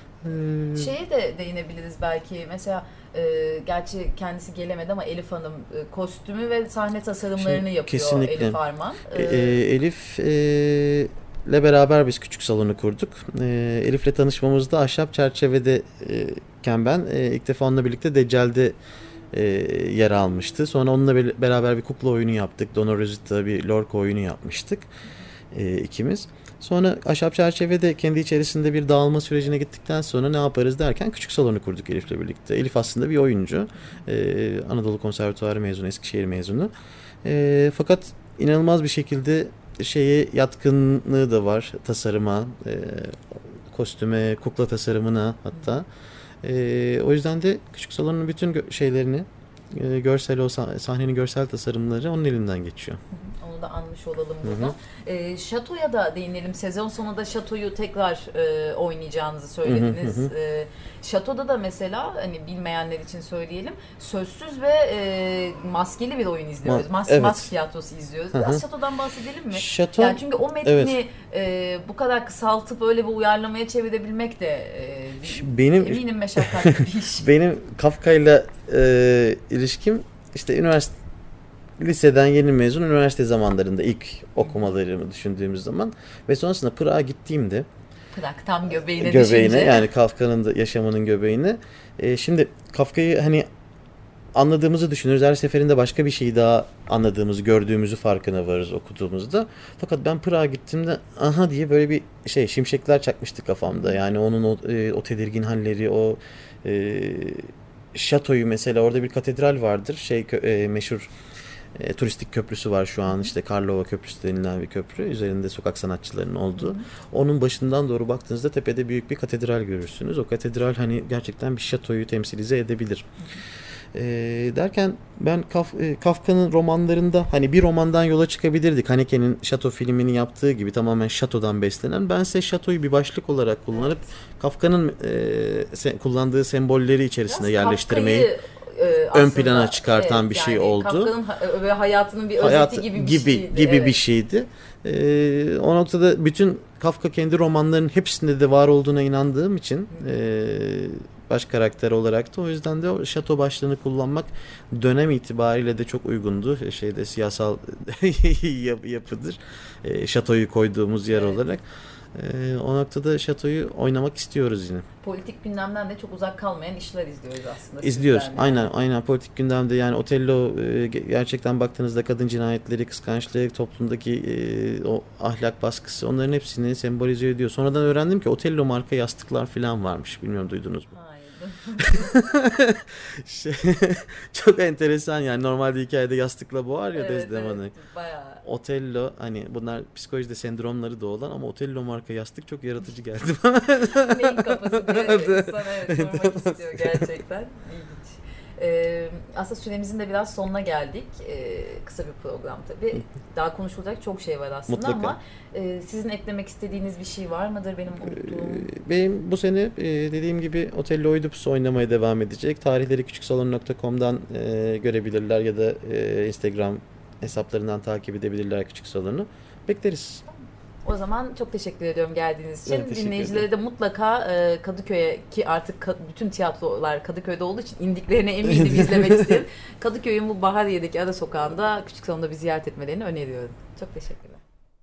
Ee, Şeye de değinebiliriz belki. Mesela e, gerçi kendisi gelemedi ama Elif Hanım e, kostümü ve sahne tasarımlarını Şimdi yapıyor kesinlikle. Elif Arman. E, E, e, Elif e, ile beraber biz küçük salonu kurduk. E, Elif'le tanışmamızda ahşap çerçevede e, iken ben e, ilk defa onunla birlikte Deccal'de e, yer almıştı. Sonra onunla be- beraber bir kukla oyunu yaptık. Dona Rosita bir Lorca oyunu yapmıştık e, ikimiz. Sonra ahşap çerçevede kendi içerisinde bir dağılma sürecine gittikten sonra ne yaparız derken küçük salonu kurduk Elif'le birlikte. Elif aslında bir oyuncu. Ee, Anadolu Konservatuarı mezunu, Eskişehir mezunu. Ee, fakat inanılmaz bir şekilde şeye yatkınlığı da var tasarıma, e, kostüme, kukla tasarımına hatta. Ee, o yüzden de küçük salonun bütün şeylerini, e, görsel o sah- sahnenin görsel tasarımları onun elinden geçiyor. Onu da anmış olalım burada. Ee, şatoya da değinelim. Sezon sonunda şatoyu tekrar e, oynayacağınızı söylediniz. Hı hı hı. Ee, şatoda da mesela hani bilmeyenler için söyleyelim. Sözsüz ve e, maskeli bir oyun izliyoruz. Ma- Mas evet. mask tiyatrosu izliyoruz. Biraz şatodan bahsedelim mi? Şato, Yani çünkü o metni evet. e, bu kadar kısaltıp öyle bir uyarlamaya çevirebilmek de e, benim eminim meşakkatli bir iş. Benim Kafka'yla e, ilişkim işte üniversite liseden yeni mezun üniversite zamanlarında ilk okumalarımı düşündüğümüz zaman ve sonrasında Pırağa gittiğimde Bırak tam göbeğine, göbeğine düşünce. yani Kafka'nın da yaşamının göbeğine e, şimdi Kafka'yı hani anladığımızı düşünürüz. Her seferinde başka bir şeyi daha anladığımızı, gördüğümüzü farkına varırız okuduğumuzda. Fakat ben Pırağa gittiğimde aha diye böyle bir şey şimşekler çakmıştı kafamda. Yani onun o, e, o tedirgin halleri, o e, şatoyu mesela orada bir katedral vardır. Şey e, meşhur e, turistik köprüsü var şu an işte Karlova Köprüsü denilen bir köprü. Üzerinde sokak sanatçılarının olduğu. Onun başından doğru baktığınızda tepede büyük bir katedral görürsünüz. O katedral hani gerçekten bir şatoyu temsilize edebilir. E, derken ben Kaf, e, Kafka'nın romanlarında hani bir romandan yola çıkabilirdik. Haneke'nin Şato filmini yaptığı gibi tamamen şatodan beslenen. Bense şatoyu bir başlık olarak kullanıp Kafka'nın e, se- kullandığı sembolleri içerisine Biraz yerleştirmeyi Kafka'yı, e, ön plana çıkartan bir şey oldu. Kafka'nın e, ve hayatının bir hayat özeti gibi bir gibi şeydi. gibi evet. bir şeydi. Ee, o noktada bütün Kafka kendi romanlarının hepsinde de var olduğuna inandığım için e, baş karakter olarak da o yüzden de o şato başlığını kullanmak dönem itibariyle de çok uygundu. E, Şeyde siyasal yap- yapıdır. E, şatoyu koyduğumuz yer Evet. olarak. E, o noktada şatoyu oynamak istiyoruz yine. Politik gündemden de çok uzak kalmayan işler izliyoruz aslında. İzliyoruz. Aynen aynen politik gündemde yani Otello e, ge- gerçekten baktığınızda kadın cinayetleri, kıskançlık, toplumdaki e, o ahlak baskısı onların hepsini sembolize ediyor. Sonradan öğrendim ki Otello marka yastıklar falan varmış. Bilmiyorum duydunuz mu? Hayır. Şey, çok enteresan yani normalde hikayede yastıkla boğar ya evet, Desdemona'yı. evet, bayağı. Otello hani bunlar psikolojide sendromları da olan ama Otello marka yastık çok yaratıcı geldi bana. Neyin kafası diye sana evet, sormak istiyor gerçekten. İlginç. Ee, aslında süremizin de biraz sonuna geldik. Ee, kısa bir program tabii. Daha konuşulacak çok şey var aslında Mutlaka. ama e, sizin eklemek istediğiniz bir şey var mıdır benim unuttuğum? Ee, Benim bu sene e, dediğim gibi Otello Oidipus oynamaya devam edecek. Tarihleri küçüksalon.com'dan e, görebilirler ya da e, Instagram hesaplarından takip edebilirler Küçük Salon'u. Bekleriz. O zaman çok teşekkür ediyorum geldiğiniz için. Teşekkür Dinleyicilere de mutlaka e, Kadıköy'e ki artık ka- bütün tiyatrolar Kadıköy'de olduğu için indiklerine eminim izlemek isterim. Kadıköy'ün bu Bahariye'deki ara sokağında küçük salonda bir ziyaret etmelerini öneriyorum. Çok teşekkürler.